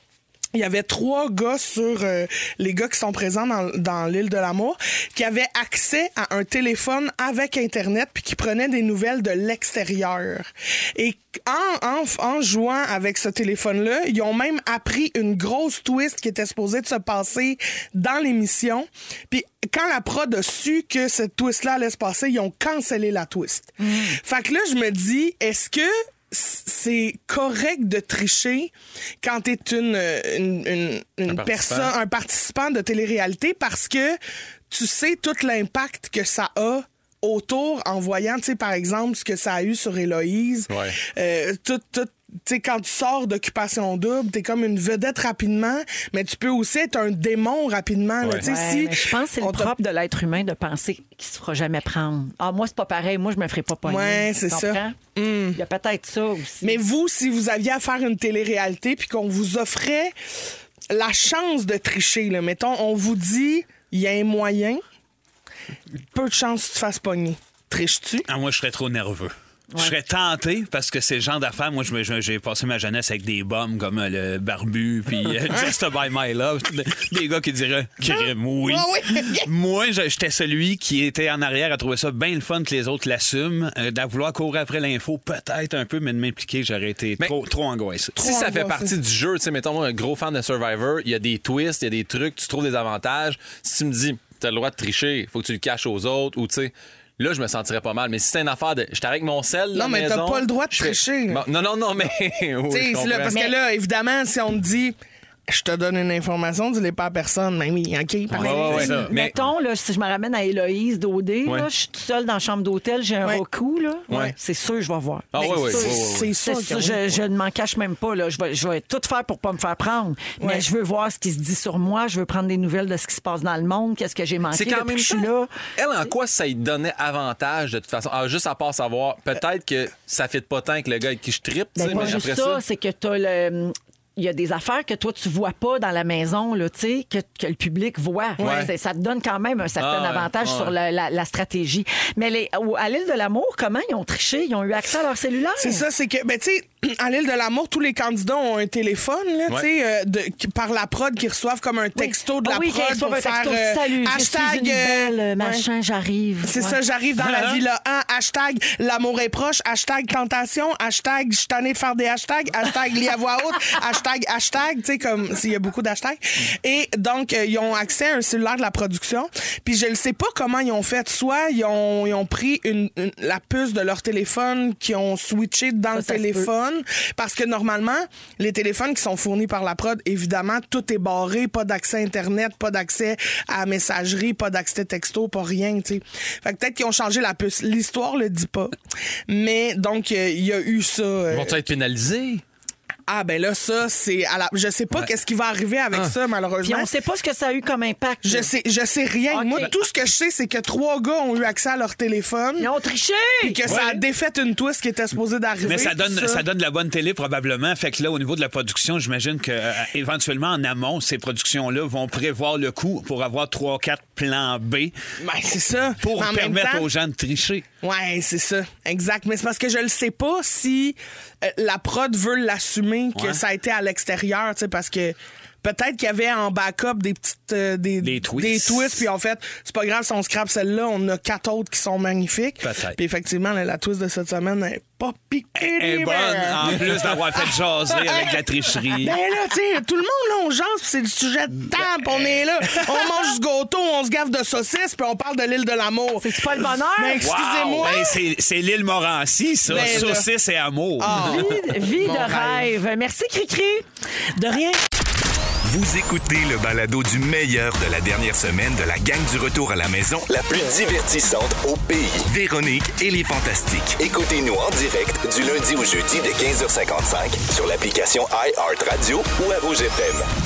il y avait trois gars sur euh, les gars qui sont présents dans, dans l'île de l'amour qui avaient accès à un téléphone avec internet puis qui prenaient des nouvelles de l'extérieur et en, en, en jouant avec ce téléphone là ils ont même appris une grosse twist qui était supposée de se passer dans l'émission puis quand la prod a su que cette twist là allait se passer ils ont cancellé la twist fait que là je me dis est-ce que c'est correct de tricher quand t'es une, une, une- une Un participant. personne, un participant de télé-réalité parce que tu sais tout l'impact que ça a autour en voyant, tu sais, par exemple, ce que ça a eu sur Héloïse. Ouais. Euh, tout, tout, tu sais, quand tu sors d'occupation double, t'es comme une vedette rapidement, mais tu peux aussi être un démon rapidement. Hein, là. Ouais. Tu sais, Ouais, si mais je pense que c'est le on t'a- propre de l'être humain de penser qu'il se fera jamais prendre. Ah, moi, c'est pas pareil. Moi, je me ferai pas pogner. Ouais, Tu c'est ça. Mm. comprends? Il y a peut-être ça aussi. Mais vous, si vous aviez à faire une télé-réalité puis qu'on vous offrait la chance de tricher, là, mettons, on vous dit, il y a un moyen, peu de chance que tu te fasses pogner. Triches-tu? Ah, moi, je serais trop nerveux. Je serais tenté parce que c'est le genre d'affaires. Moi, je me- je- j'ai passé ma jeunesse avec des bombes comme euh, le Barbu puis euh, Hein? Just by My Love. Des- Des gars qui diraient crime, oui. Ah oui. Moi, je- j'étais celui qui était en arrière à trouver ça bien le fun que les autres l'assument. Euh, D'à vouloir courir après l'info, peut-être un peu, mais de m'impliquer, j'aurais été Mais- trop, trop angoissé. Si ça fait angoissé. partie du jeu, tu sais, mettons, un gros fan de Survivor, il y a des twists, il y a des trucs, tu trouves des avantages. Si tu me dis, t'as le droit de tricher, faut que tu le caches aux autres, ou tu sais. Là, je me sentirais pas mal. Mais si c'est une affaire de. J'étais avec mon sel. Non, la mais t'as maison, pas le droit de je fais- tricher, là. Bon, Non, non, non, mais. oui, Tu sais, je c'est là, comprends. parce que là, évidemment, si on te dit, je te donne une information, dis-les pas à personne, mais oui, OK, parfait. Ouais, ouais, ouais. Mais- Mettons, là, si je me ramène à Héloïse Daudé, Ouais. là, je suis toute seule dans la chambre d'hôtel, j'ai un Ouais. recou, là. Ouais. C'est sûr, je vais voir. Ben, Ah, ouais, ouais, C'est- ouais, ouais, ouais. C'est C'est ça. sûr, que- je, je ne m'en cache même pas. Là. Je, vais, je vais tout faire pour pas me faire prendre. Mais Ouais. je veux voir ce qui se dit sur moi. Je veux prendre des nouvelles de ce qui se passe dans le monde. Qu'est-ce que j'ai manqué C'est quand depuis même que je suis temps, là. Elle, en quoi ça lui donnait avantage de toute façon? Ah, juste à part savoir, peut-être que ça fit pas tant que le gars avec qui je tripe, tu sais, Ben, pas mais juste après ça, ça. c'est que t'as le. hum, Il y a des affaires que toi, tu vois pas dans la maison, là, tu sais, que, que le public voit. Ouais. C'est- Ça te donne quand même un certain Ah ouais, avantage ah sur ouais. la, la- la stratégie. Mais les, au- à l'île de l'amour, comment ils ont triché? Ils ont eu accès à leur cellulaire? C'est ça, c'est que, ben, tu sais, à l'île de l'amour, tous les candidats ont un téléphone, là, tu Ouais. sais, euh, de- qui- par la prod, qui reçoivent comme un texto de Ah la oui, prod qu'ils pour reçoivent un faire texto, euh, Salut, je hashtag. suis euh, une belle, ouais. machin, j'arrive. C'est Ouais. ça, j'arrive dans Hein? la ville 1, hashtag l'amour est proche, hashtag tentation, hashtag je suis tannée de faire des hashtags, hashtag lis à voix haute, hashtag hashtag, tu sais, comme s'il y a beaucoup d'hashtags. Et donc, euh, ils ont accès à un cellulaire de la production. Puis je ne sais pas comment ils ont fait. Soit ils ont, ils ont pris une, une- la puce de leur téléphone, qui ont switché dans le ça se téléphone, parce que normalement, les téléphones qui sont fournis par la prod, évidemment, tout est barré, pas d'accès Internet, pas d'accès à la messagerie, pas d'accès texto, pas rien, tu sais. Fait que peut-être qu'ils ont changé la puce. L'histoire le dit pas. Mais donc, euh, il y a eu ça. euh, Vont-tu être pénalisés? ah, ben là, ça, c'est à la. Je sais pas qu'est-ce qui va arriver avec Ah. ça, Puis malheureusement. on sait pas ce que ça a eu comme impact. Je sais, je sais rien. Ok. Moi, tout ce que je sais, c'est que trois gars ont eu accès à leur téléphone. Ils ont triché! Puis que ça a défait une twist qui était supposée d'arriver. Mais ça donne, tout ça. donne de la bonne télé probablement. Fait que là, au niveau de la production, j'imagine que euh, éventuellement en amont, ces productions-là vont prévoir le coup pour avoir trois, quatre plans B Ben, c'est ça. pour Mais en même permettre temps- aux gens de tricher. Ouais, c'est ça. Exact. Mais c'est parce que je le sais pas si euh, la prod veut l'assumer que Ouais. ça a été à l'extérieur, tu sais, parce que peut-être qu'il y avait en backup des petites euh, des, Des twists. des twists puis en fait, c'est pas grave si on scrape celle-là, on a quatre autres qui sont magnifiques. Peut-être. Puis effectivement, la, la twist de cette semaine elle est pas piquée Elle des est Eh, bonne, verres. en plus d'avoir fait jaser avec de la tricherie. euh, Ben là, tu sais, tout le monde, là, on jase, puis c'est le sujet de temps, puis on est là. On mange du gâteau, on se gave de saucisses, puis on parle de l'île de l'amour. C'est pas le bonheur? Mais Wow! excusez-moi. Ben, c'est- c'est l'île Morancy, ça. Ben, là. Saucisse et amour. Ah. Vie, vie de rêve. Merci, Cricri. De rien. Vous écoutez le balado du meilleur de la dernière semaine de la gang du retour à la maison, la plus divertissante au pays. Véronique et les Fantastiques. Écoutez-nous en direct du lundi au jeudi dès 15h55 sur l'application iHeartRadio ou à Rouge FM.